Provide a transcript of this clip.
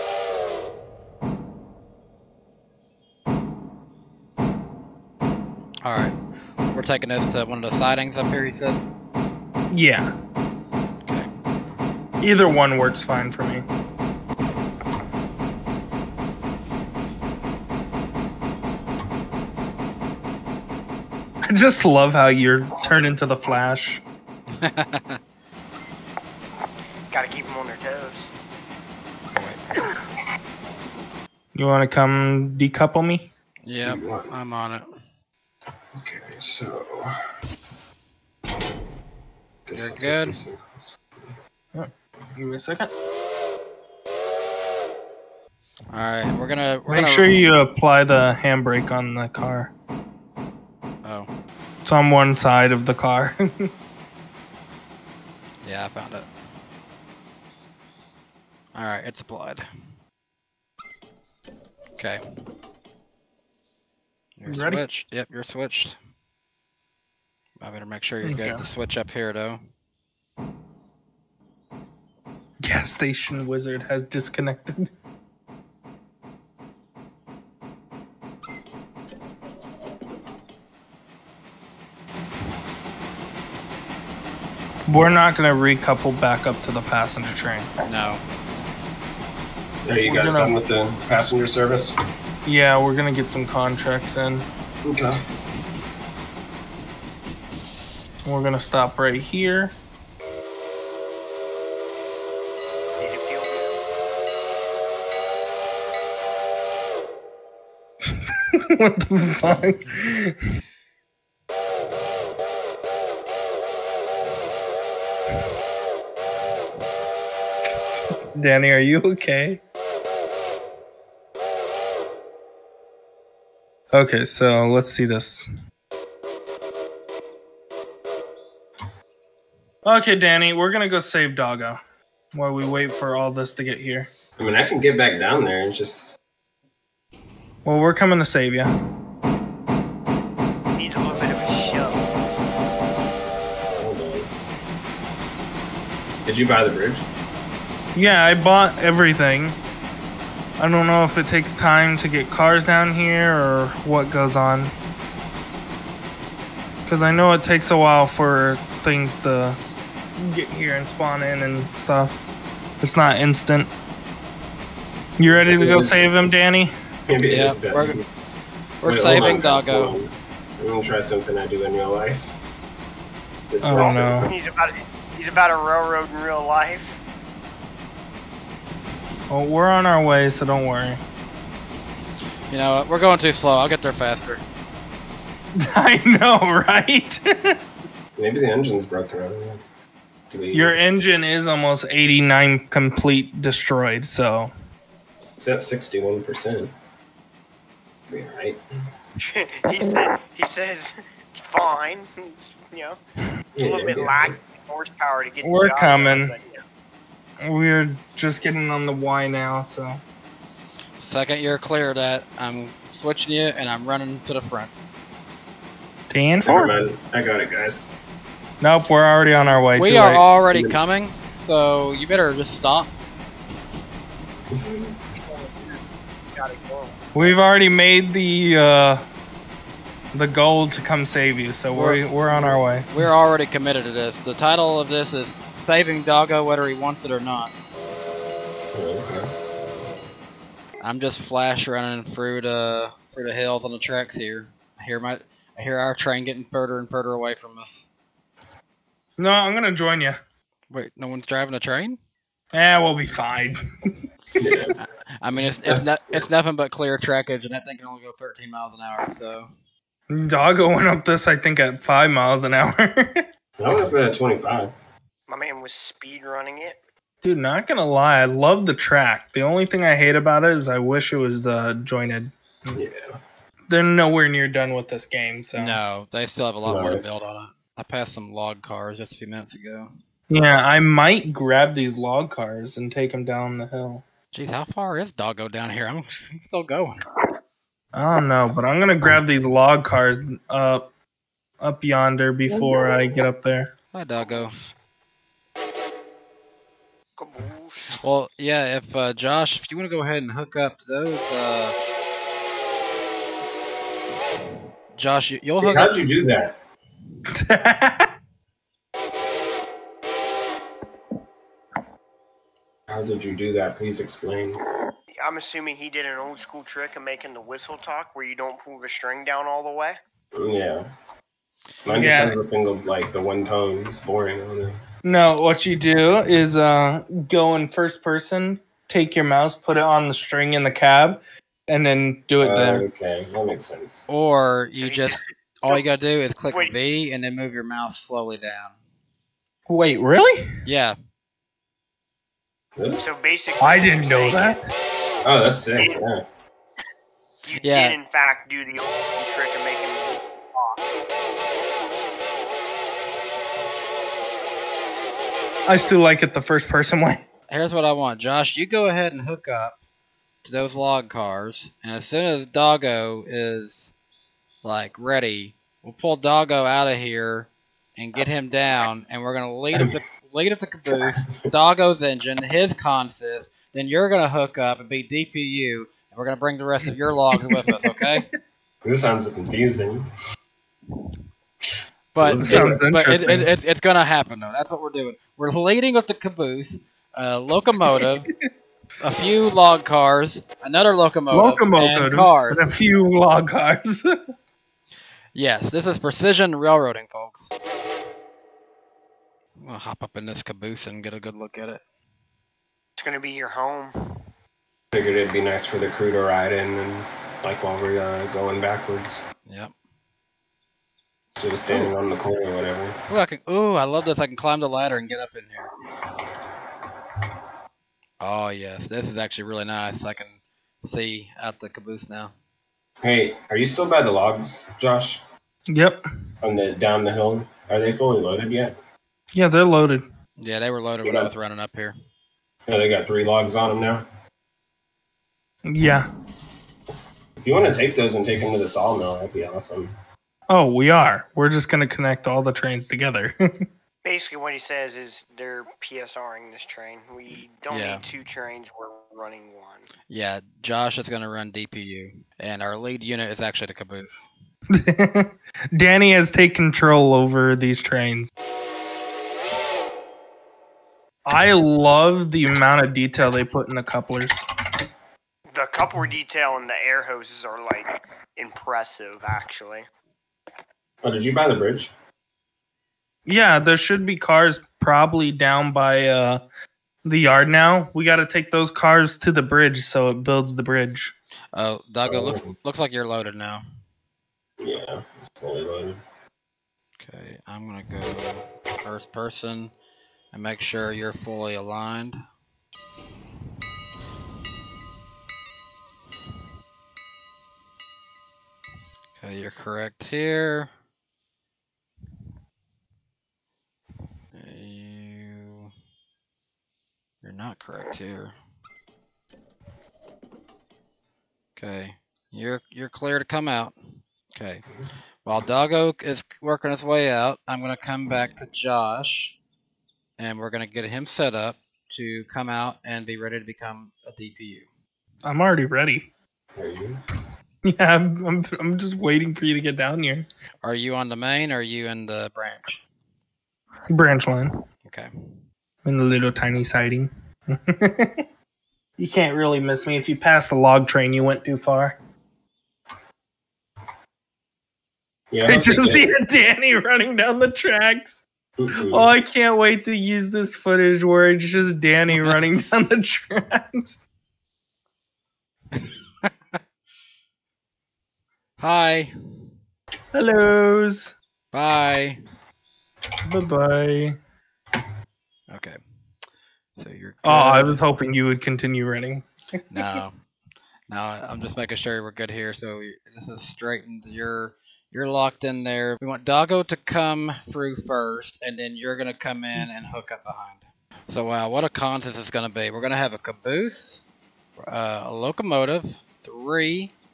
All right. We're taking this to one of the sidings up here. You said. Yeah. Okay. Either one works fine for me. I just love how you're turned into the Flash. Gotta keep them on their toes. You want to come decouple me? Yep. I'm on it. Okay, so. Guess You're good. this in. Oh, give me a second. All right. We're gonna. We're Make gonna. sure you apply the handbrake on the car. It's on one side of the car. Yeah, I found it. All right. It's applied. Okay. You're ready? switched. Yep. You're switched. I better make sure you're Okay. good to switch up here, though. Gas station wizard has disconnected. We're not gonna recouple back up to the passenger train. No. Are you We're guys gonna- done with the passenger service? Yeah, we're gonna get some contracts in. Okay. We're gonna stop right here. Did it feel good? what the fuck? Danny, are you okay? Okay, so let's see this. Okay, Danny, we're gonna go save Doggo while we wait for all this to get here. I mean, I can get back down there. It's just. Well, we're coming to save you. Needs a little bit of a shove. Hold on. Did you buy the bridge? Yeah, I bought everything. I don't know if it takes time to get cars down here or what goes on. Because I know it takes a while for things to get here and spawn in and stuff. It's not instant. You ready to go save him, Danny? Maybe Yeah, it is that. we're- We're hold saving on, Doggo. I'm gonna try something I do in real life. This Oh, works. no. He's about he's about a railroad in real life. Well, we're on our way, so don't worry. You know what? We're going too slow. I'll get there faster. I know, right? Maybe the engine's broken. I don't know. Do we- Your engine is almost 89 complete destroyed, so. It's at 61%. Be alright. he said he says it's fine. You know, it's a little bit lacking horsepower to get. We're job coming. done, but, you know. We're just getting on the Y now, so. Second you're clear of that, I'm switching you and I'm running to the front. Dan Never four. I got it, guys. Nope, we're already on our way. We Too are late. already coming, so you better just stop. We've already made the uh, the goal to come save you, so we're we're on our way. We're already committed to this. The title of this is Saving Doggo whether he wants it or not. Oh, okay. I'm just flash running through the through the hills on the tracks here. I hear my I hear our train getting further and further away from us. No, I'm gonna join you. Wait, no one's driving a train? Yeah, we'll be fine. I mean, it's it's, That's- no, it's nothing but clear trackage, and that thing can only go 13 miles an hour. So Doggo went up this, I think, at five miles an hour. I went up at 25. My man was speed running it. Dude, not gonna lie, I love the track. The only thing I hate about it is I wish it was uh, jointed. Yeah. They're nowhere near done with this game, so no, they still have a lot more to build on it. I passed some log cars just a few minutes ago. yeah, I might grab these log cars and take them down the hill. Jeez, how far is Doggo down here? I'm, I'm still going. I don't know, but I'm gonna grab these log cars up up yonder before I get up there. Hi, Doggo. Well, yeah, if uh, Josh, if you want to go ahead and hook up those, uh, Josh, you, you'll See, hook up. how'd you do that? How did you do that? Please explain. I'm assuming he did an old school trick of making the whistle talk where you don't pull the string down all the way. Yeah. Mine Yeah. just has the single, like the one tone. It's boring. I no, what you do is uh, go in first person, take your mouse, put it on the string in the cab, and then do it Uh, there. okay, that makes sense. Or you just all you gotta do is click Wait. V and then move your mouse slowly down. Wait, really? Yeah, So basically, I didn't know saying that. Oh, that's sick. Yeah. is You Yeah. did in fact do the old trick of making the whistle talk. I still like it the first person way. here's what I want, Josh. You go ahead and hook up to those log cars, and as soon as Doggo is like ready, we'll pull Doggo out of here and get him down, and we're gonna lead him to lead him to Caboose, Doggo's engine, his consist. Then you're gonna hook up and be DPU, and we're gonna bring the rest of your logs with us, okay? This sounds confusing. But, That it, sounds but it, it, it's, it's gonna happen though. That's what we're doing. We're leading up the Caboose, a locomotive, a few log cars, another locomotive, Locomotive and cars. and a few log cars. Yes, this is precision railroading, folks. I'm gonna hop up in this caboose and get a good look at it. It's gonna be your home. Figured it'd be nice for the crew to ride in and like while we're uh, going backwards Yep. instead of standing on the corner or whatever. Ooh, I can. Ooh, I love this. I can climb the ladder and get up in here. Oh yes, this is actually really nice. I can see out the caboose now. Hey, are you still by the logs, Josh? yep. On the down the hill? Are they fully loaded yet? Yeah, they're loaded. Yeah, they were loaded when I was running up here. No, they got three logs on them now. Yeah. If you want to take those and take them to the sawmill, that'd be awesome. Oh, we are. We're just gonna connect all the trains together. Basically, what he says is they're PSRing this train. We don't Yeah. need two trains. We're running one. Yeah, Josh is gonna run DPU, and our lead unit is actually the caboose. Danny has taken control over these trains. I love the amount of detail they put in the couplers. The coupler detail and the air hoses are like impressive, actually. Oh, did you buy the bridge? Yeah, there should be cars probably down by uh, the yard now. We got to take those cars to the bridge so it builds the bridge. Oh, Doggo, looks Oh. looks like you're loaded now. Yeah, it's fully loaded. Okay, I'm gonna go first person and make sure you're fully aligned. Okay, you're correct here. You, you're not correct here. Okay, you're you're clear to come out. Okay. While Doggo is working his way out, I'm going to come back to Josh and we're going to get him set up to come out and be ready to become a DPU. I'm already ready. Are you? Yeah, I'm, I'm, I'm just waiting for you to get down here. Are you on the main or are you in the branch? Branch line. Okay. in the little tiny siding. you can't really miss me. If you pass the log train, you went too far. Yeah. I don't just see a Danny running down the tracks. Oh, I can't wait to use this footage where it's just Danny running down the tracks. Hi. Hellos. Bye. Bye bye. Okay. So you're. Oh, I was hoping you would continue running. No. No, I'm just making sure we're good here. So this is straightened. You're you're locked in there. We want Doggo to come through first, and then you're gonna come in and hook up behind. So wow, what a contest it's gonna be. We're gonna have a caboose, uh, a locomotive, three